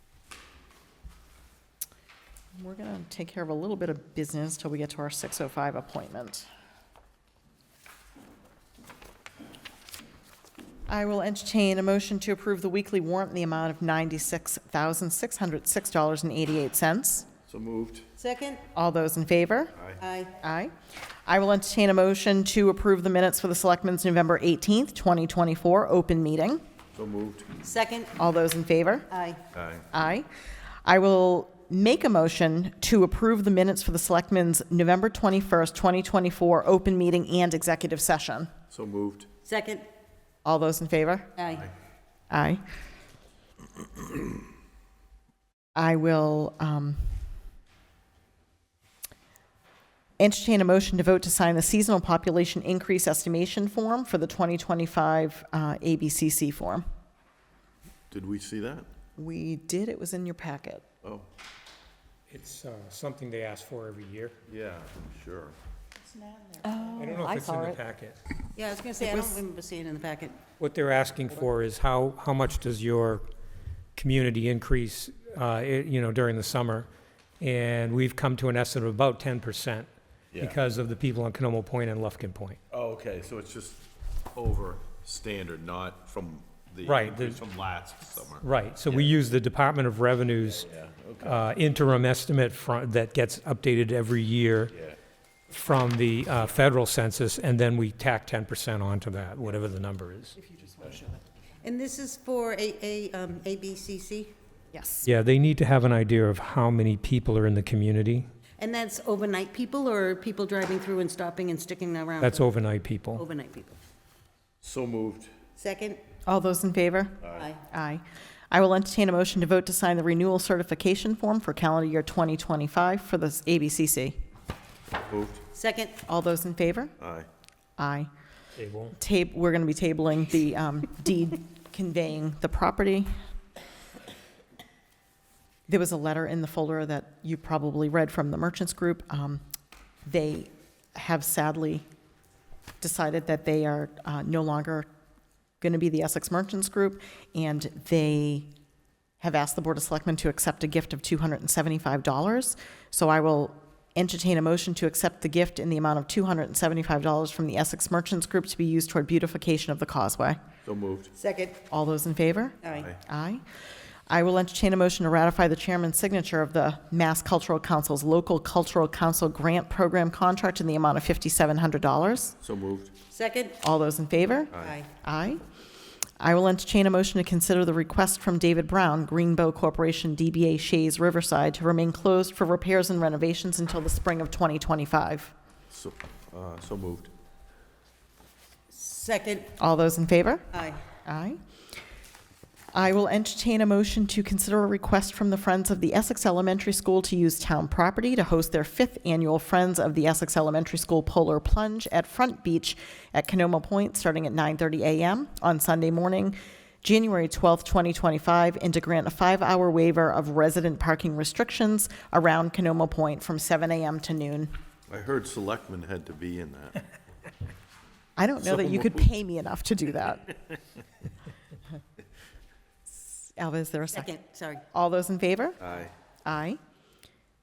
We're going to take care of a little bit of business till we get to our 6:05 appointment. I will entertain a motion to approve the weekly warrant in the amount of $96,606.88. So moved. Second? All those in favor? Aye. Aye. I will entertain a motion to approve the minutes for the Selectmen's November 18th, 2024, open meeting. So moved. Second? All those in favor? Aye. Aye. Aye. I will make a motion to approve the minutes for the Selectmen's November 21st, 2024, open meeting and executive session. So moved. Second? All those in favor? Aye. Aye. I will um, entertain a motion to vote to sign the seasonal population increase estimation form for the 2025 uh, ABCC form. Did we see that? We did, it was in your packet. Oh, It's uh, something they ask for every year. yeah, I'm sure. I don't know Oh, I if it's in saw the it. packet. Yeah, I was gonna say, I don't remember seeing it in the packet. What they're asking for is how, how much does your community increase, uh, i- you know, during the summer? And we've come to an estimate of about 10% Yeah. because of the people on Canomo Point and Lufkin Point. Oh, okay, so it's just over standard, not from the. Right, the- increase From last summer. Right, so we use the Department of Revenue's uh, interim estimate fro- that gets updated every year Yeah. from the uh, federal census, and then we tack 10% onto that, whatever the number is. And this is for A, A, um, ABCC? Yes. Yeah, they need to have an idea of how many people are in the community. And that's overnight people or people driving through and stopping and sticking around? That's for- overnight people. Overnight people. So moved. Second? All those in favor? Aye. Aye. I will entertain a motion to vote to sign the renewal certification form for calendar year 2025 for the ABCC. Moved. Second? All those in favor? Aye. Aye. They won't. tab, we're going to be tabling the um, deed conveying the property. There was a letter in the folder that you probably read from the merchants group. Um, They have sadly decided that they are uh, no longer going to be the Essex Merchants Group, and they have asked the Board of Selectmen to accept a gift of $275. So I will entertain a motion to accept the gift in the amount of $275 from the Essex Merchants Group to be used toward beautification of the causeway. So moved. Second. All those in favor? Aye. Aye. I will entertain a motion to ratify the chairman's signature of the Mass Cultural Council's Local Cultural Council Grant Program contract in the amount of $5,700. So moved. Second? All those in favor? Aye. Aye. I will entertain a motion to consider the request from David Brown, Greenbow Corporation, DBA Shays Riverside, to remain closed for repairs and renovations until the spring of 2025. So, uh, so moved. Second? All those in favor? Aye. Aye. I will entertain a motion to consider a request from the Friends of the Essex Elementary School to use town property to host their fifth annual Friends of the Essex Elementary School Polar Plunge at Front Beach at Canoma Point, starting at 9:30 a.m. on Sunday morning, January 12th, 2025, and to grant a five-hour waiver of resident parking restrictions around Canoma Point from 7 a.m. to noon. I heard selectmen had to be in that. I don't know that you could pay me enough to do that. Alva, is there a second? Second, sorry. All those in favor? Aye. Aye.